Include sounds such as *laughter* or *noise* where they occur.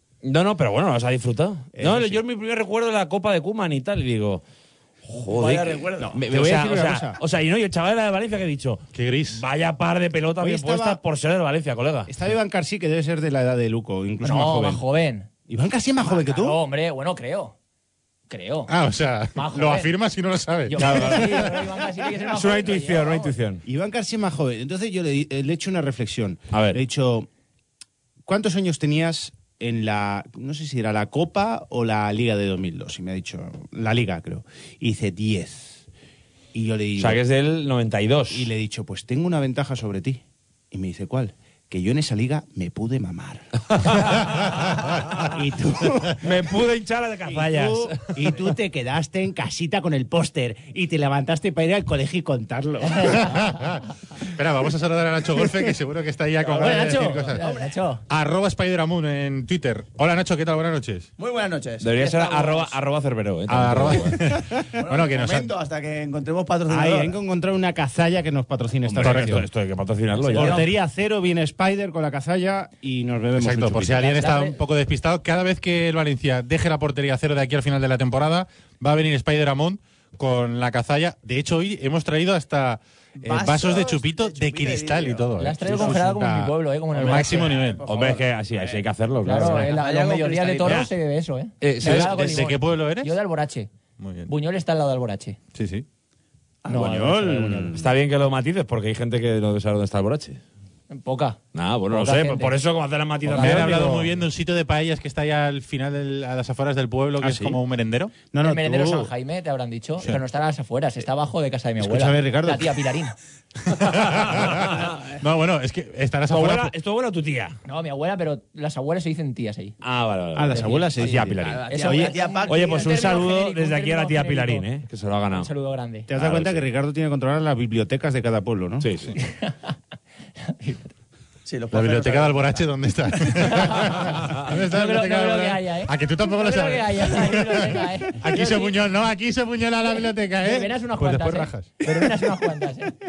No, no, pero bueno, las ha disfrutado. Eso no, sí. yo mi primer recuerdo de la Copa de Cuman y tal. Y digo, joder. Vaya que- recuerdo. No, me- Te o, voy a sea, decir o, una sea, cosa. o sea, y no, y el chaval era de Valencia que he dicho, Qué gris. Vaya par de pelotas Hoy bien estaba- puestas por ser del Valencia, colega. Está Iván Carsí, que debe ser de la edad de Luco, incluso más No, joven. más joven. ¿Iván Carsí es más joven que Claro, tú? hombre, bueno, creo. Creo. Ah, o sea, Va, joder. lo afirmas y no lo sabes. Yo claro, creo que claro. sí, yo creo que Iván Casillas es el más Es una joven que Ah, intuición, yo. una intuición. Iván García es más joven. Entonces yo le, eh, le he hecho una reflexión. A ver. Le he dicho, ¿cuántos años tenías en la, no sé si era la Copa o la Liga de 2002? Y me ha dicho, la Liga creo. Y dice, 10. Y yo le O digo, sea, que es del 92. y *laughs* le he dicho, pues tengo una ventaja sobre ti. Y me dice, ¿cuál? Que yo en esa liga me pude *laughs* mamar. y tú... Me pude hinchar a de Y tú, y tú te quedaste en casita con el póster y te levantaste para ir al colegio *laughs* y contarlo. *laughs* Espera, vamos a saludar a Nacho Golfe, que seguro que está ahí a con Hombre, ganas de Nacho. decir cosas. Hombre, Nacho. Arroba Spideramoon en Twitter. Hola Nacho, ¿qué tal? Buenas noches. Muy buenas noches. Debería Aquí ser estamos. arroba, arroba Cerbero. ¿eh? Ah, Arroba- Tampoco, ¿eh? *laughs* bueno, que Un nos han- momento hasta que encontremos Ahí, patrocinador. hay que encontrar una cazalla que nos patrocine esta Correcto, sección. esto hay que patrocinarlo ya. Portería cero, viene Spider con la cazalla y nos bebemos Exacto, un por si chupito. alguien está Dale. un poco despistado, cada vez que el Valencia deje la portería a cero de aquí al final de la temporada, va a venir Spider Amon con la cazalla. De hecho, hoy hemos traído hasta eh, vasos, de Vasos chupito de de, chupito de cristal y vidrio. todo. La has ¿eh? traído Sí, sí, congelada sí, como en está mi pueblo, ¿eh? Como en el al Valencia. máximo nivel. Hombre, es que así, así hay que hacerlo, claro. Claro, eh, la, Vaya la con mayoría de cristalito. toros se bebe eso, ¿eh? Eh, ¿sabes Helada con desde limón. qué pueblo eres? Yo de Alborache. Muy bien. Buñol está al lado de Alborache. Sí, sí. No, Buñol. Está bien que lo matices porque hay gente que no sabe dónde está el borache. En poca. Nada, bueno, no Poca sé. gente. Por eso, como hacer las matizaciones. Me han hablado digo- muy bien de un sitio de paellas que está allá al final, del- a las afueras del pueblo, que ¿Ah, es sí? como un merendero. No, no, el merendero tú. San Jaime, te habrán dicho, pero no está a las afueras, está abajo de casa de mi abuela. Escúchame, Ricardo. La tía Pilarín. no, bueno, es que estarás ¿Tu afuera. abuela, ¿Es tu abuela o tu tía? No, mi abuela, pero las abuelas se dicen tías ahí. Ah, vale, vale. A las abuelas se La dice tía tía. La Pilarín. tía- Oye, la tía Paqui, Oye, pues un término saludo genérico, desde un aquí a la tía término Pilarín, genérico. ¿eh? Que se lo ha ganado. Un saludo grande. Te has dado Claro, cuenta sí. que Ricardo tiene que controlar las bibliotecas de cada pueblo, ¿no? Sí, sí. Sí, lo La puedo hacer biblioteca de otra Alborache, *laughs* ¿dónde está? ¿Dónde está No creo- la no biblioteca de creo que Alborache? haya, ¿eh? A Ah, que tú tampoco No lo creo sabes. que haya una biblioteca, ¿eh? *laughs* Aquí Yo se sí. puñó, no, aquí se puñala la biblioteca, ¿eh? Verás unas pues cuantas. después ¿eh? rajas. Pero verás unas cuantas. ¿eh?